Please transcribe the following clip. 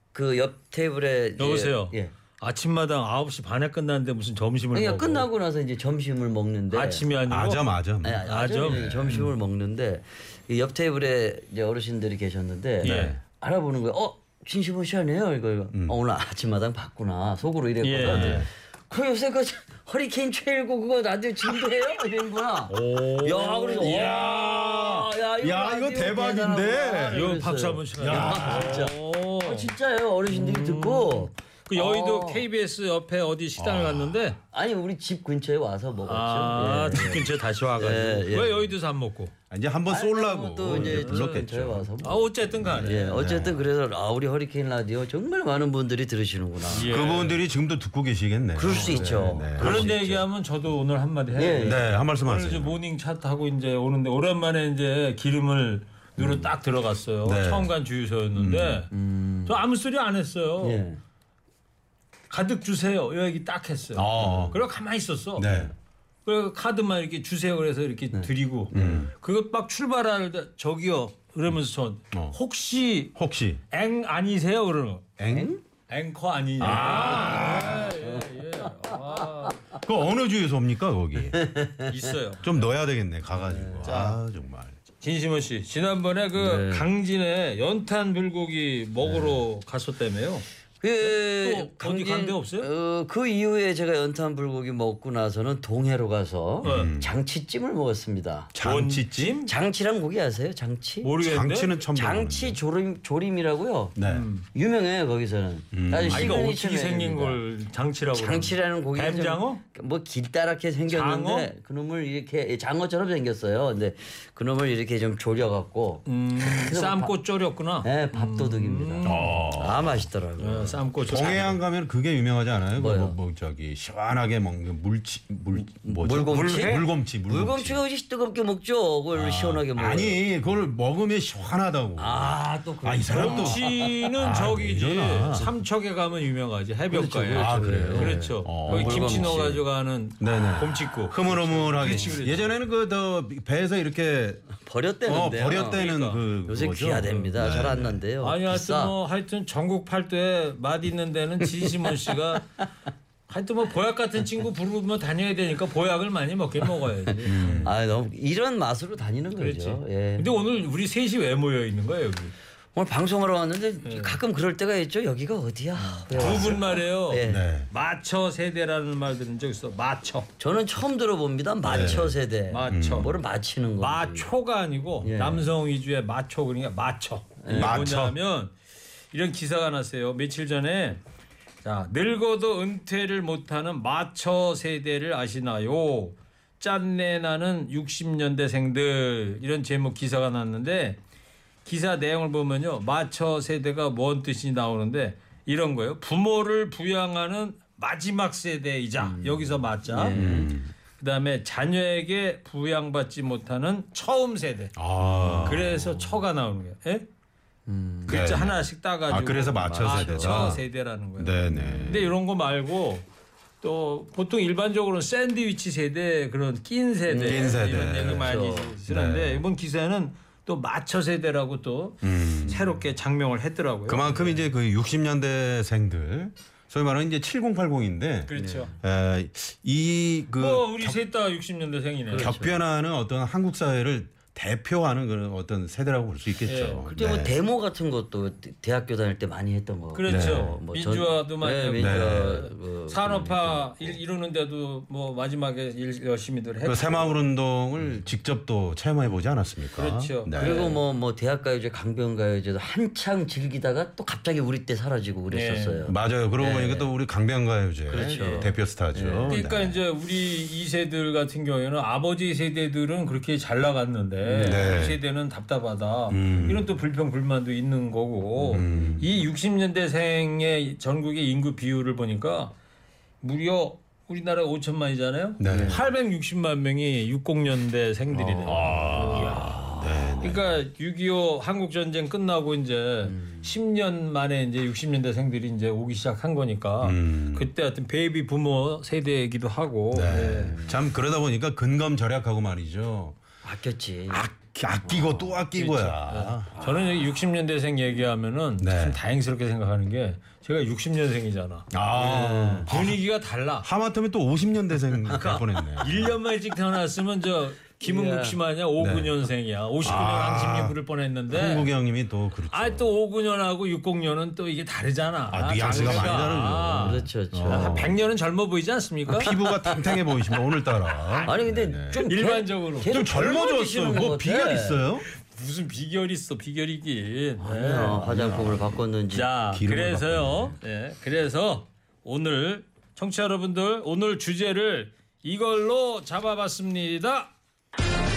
그 옆 테이블에 이제- 여보세요. 예. 아침마당 9시 반에 끝났는데 무슨 점심을 그러니까 먹어. 끝나고 나서 이제 점심을 먹는데 아침이 아니고 아점 아점. 아니, 아니, 아침에 아점. 음. 점심을 먹는데 이옆 테이블에 이제 어르신들이 계셨는데 예. 알아보는 거예요. 어 진심은 시 아니에요 이거 이거. 어, 오늘 아침마당 봤구나 속으로 음. 이랬거든. 예. 그 요새 그 허리케인 최일고 그거 라디오 지금도 해요? 뭐 이랬구나. 야, 그래서 어, 이야. 와, 야, 이거, 아, 야, 이거 라디오 대박인데. 대단하구나 이거 그랬어요. 박수 한번 치면 야, 진짜. 어, 진짜예요. 어르신들이 아, 듣고 음. 그 여의도 어. KBS 옆에 어디 식당을 갔는데 아니 우리 집 근처에 와서 먹었죠. 아, 예. 집 근처에 다시 와가지고 예, 예. 왜 여의도에서 안 먹고? 아, 이제 한번 쏠라고 아, 또 이제 근처에 불렀겠죠. 와서. 아 어쨌든 간에 예, 어쨌든 그래서 아 우리 허리케인 라디오 정말 많은 분들이 들으시는구나. 예. 그분들이 지금도 듣고 계시겠네요. 그럴 수 있죠. 네, 네. 그런 얘기하면 저도 오늘 한마디 해요. 예. 네, 한 말씀 오늘 뭐- 이제 하세요. 모닝 차 타고 이제 오는데 오랜만에 이제 기름을 음. 누로 딱 들어갔어요. 네. 처음 간 주유소였는데 저 아무 소리 안 했어요. 음. 예. 가득 주세요. 이 얘기 딱 했어요. 어. 그리고 가만히 있었어. 네. 그래서 카드만 이렇게 주세요. 그래서 이렇게 드리고 음. 그거 막 출발할 때 저기요 그러면서 전 어. 혹시 혹시 앵 아니세요? 그러는 거. 엥? 앵커 아니냐? 아, 예, 예. 아, 그 어느 주유소입니까 거기? 예. 있어요. 좀 넣어야 되겠네 가가지고. 아 정말. 진심원 씨, 지난번에 그 강진에 연탄 불고기 먹으러 갔었다며요. 그 또 어디 간데 없어요? 어, 그 이후에 제가 연탄 불고기 먹고 나서는 동해로 가서 네. 장치찜을 먹었습니다. 장치찜? 장치랑 고기 아세요? 장치? 뭐 모르겠는데. 음. 장치는 처음 장치 들어보는데. 조림 조림이라고 네. 유명해요 거기서는. 아주 아, 이거 시그니처 어떻게 생긴 메뉴입니다. 걸 장치라고. 그러는데. 장치라는 고기가 좀 뱀장어? 뭐 길다랗게 생겼는데 장어? 그놈을 이렇게 예, 장어처럼 생겼어요. 근데 그놈을 이렇게 좀 졸여갖고 음, 쌈고 쫄였구나. 네, 밥도둑입니다. 아 맛있더라고요. 어, 쌈고 쫄. 동해안 가면 그게 유명하지 않아요? 뭐, 뭐요? 뭐, 뭐 저기 시원하게 먹는 그 물치 물 뭐죠? 물곰치? 물- 물곰치 아, 물곰치가 어디 뜨겁게 먹죠? 그걸 시원하게 먹어요. 아니 그걸 먹으면 시원하다고. 아또 그. 아, 이 사람 또 김치는 저기지 이러나. 삼척에 가면 유명하지 해변가에 아, 네, 그렇죠, 아, 그래요? 그렇죠 어. 거기 김치 물감치. 넣어가지고 하는 네네. 곰치국 흐물흐물하게. 그렇지, 그렇지. 예전에는 그 더 배에서 이렇게 어, 버렸대는데. 버렸다는 그러니까. 그 네. 요새 그거죠? 귀야 됩니다. 잘 안 난대요. 아니 비싸. 하여튼 뭐 하여튼 전국 팔도에 맛 있는 데는 진심원 씨가 하여튼 뭐 보약 같은 친구 부르면 다녀야 되니까 보약을 많이 먹긴 먹어야지 음. 아 너무 이런 맛으로 다니는 그렇지 거죠. 예. 근데 오늘 우리 셋이 왜 모여 있는 거예요 여기 오늘 방송하러 왔는데 네. 가끔 그럴 때가 있죠. 여기가 어디야? 아. 두 분 말이에요 예. 네. 마처 세대라는 말 들은 적 있어 마처 저는 처음 네. 들어봅니다. 마처 세대. 음. 음. 마처. 뭐를 맞히는 거. 마초가 아니고 예. 남성 위주의 마초 그러니까 마초. 이게 마초. 뭐냐면 이런 기사가 났어요. 며칠 전에 자 늙어도 은퇴를 못하는 마초 세대를 아시나요? 짠내 나는 60년대생들 이런 제목 기사가 났는데 기사 내용을 보면요 마처 세대가 뭔 뜻이 나오는데 이런 거예요. 부모를 부양하는 마지막 세대이자 여기서 맞자. 그다음에 자녀에게 부양받지 못하는 처음 세대. 아, 그래서 처가 나오는 거예요. 예? 글자 네. 하나씩 따가지고. 아, 그래서 맞춰 세대다. 맞춰 세대라는 거예요. 네네. 근데 이런 거 말고 또 보통 일반적으로는 샌드위치 세대 그런 낀 세대, 음, 낀 세대. 네. 이런 얘기 많이 그렇죠. 쓰는데 이번 기사에는 또 마처 세대라고 또 새롭게 장명을 했더라고요. 음. 그만큼 이제 그 60년대생들 소위 말하는 이제 7080인데 그렇죠. 이그 어, 우리 셋 다 60년대생이네. 격변하는 어떤 한국 사회를 대표하는 그런 어떤 세대라고 볼 수 있겠죠. 예, 네. 그때 뭐 데모 같은 것도 대- 대학교 다닐 때 많이 했던 거. 그렇죠. 네. 뭐 전- 민주화도 많이 네, 하고 민주화. 네. 그- 산업화 일, 이루는데도 뭐 마지막에 일 열심히들 했고 그 새마을 운동을 직접 또 체험해 보지 않았습니까? 그렇죠. 네. 그리고 뭐 뭐 대학가요제, 강변가요제도 한창 즐기다가 또 갑자기 우리 때 사라지고 그랬었어요. 맞아요. 그러고 보니까 또 우리 강변가요제 그렇죠. 대표 스타죠. 네. 그러니까 네. 이제 우리 이 세들 같은 경우에는 아버지 세대들은 그렇게 잘 나갔는데 네. 이 세대는 답답하다 이런 또 불평 불만도 있는 거고 이 60년대생의 전국의 인구 비율을 보니까 무려 우리나라 5천만이잖아요. 네. 860만 명이 60년대 생들이래요. 그러니까 6.25 한국 전쟁 끝나고 이제 10년 만에 이제 60년대 생들이 이제 오기 시작한 거니까 그때 하여튼 베이비 부모 세대이기도 하고 음. 예. 네. 참 그러다 보니까 근검 절약하고 말이죠. 아꼈지. 아, 끼고또 아끼고야. 예. 저는 여기 60년대생 얘기하면은 네. 참 다행스럽게 생각하는 게 제가 60년생이잖아. 네. 아. 분위기가 달라. 하마터면 또 50년대생 갈 뻔했네. 1년만 일찍 태어났으면 저 예. 김은국 씨 마냥 59년생이야. 59년 앙심이 부를 뻔했는데 네. 아. 네. 한국 형님이 또 그렇죠. 아이 또 59년하고 60년은 또 이게 다르잖아. 아, 뉘앙스가 많이 다르죠. 아, 그렇죠. 그렇죠. 한 100년은 젊어 보이지 않습니까? 피부가 탕탕해 보이시면 오늘따라 아니 근데 좀 일반적으로. 걔- 걔는 좀 젊어졌어요. 젊어지시는 뭐 것 같아. 비결 있어요? 무슨 비결이 있어 비결이긴. 네. 아니야 화장품을 바꿨는지 자, 기름을 그래서요. 예, 그래서 오늘 청취자 여러분들 오늘 주제를 이걸로 잡아봤습니다.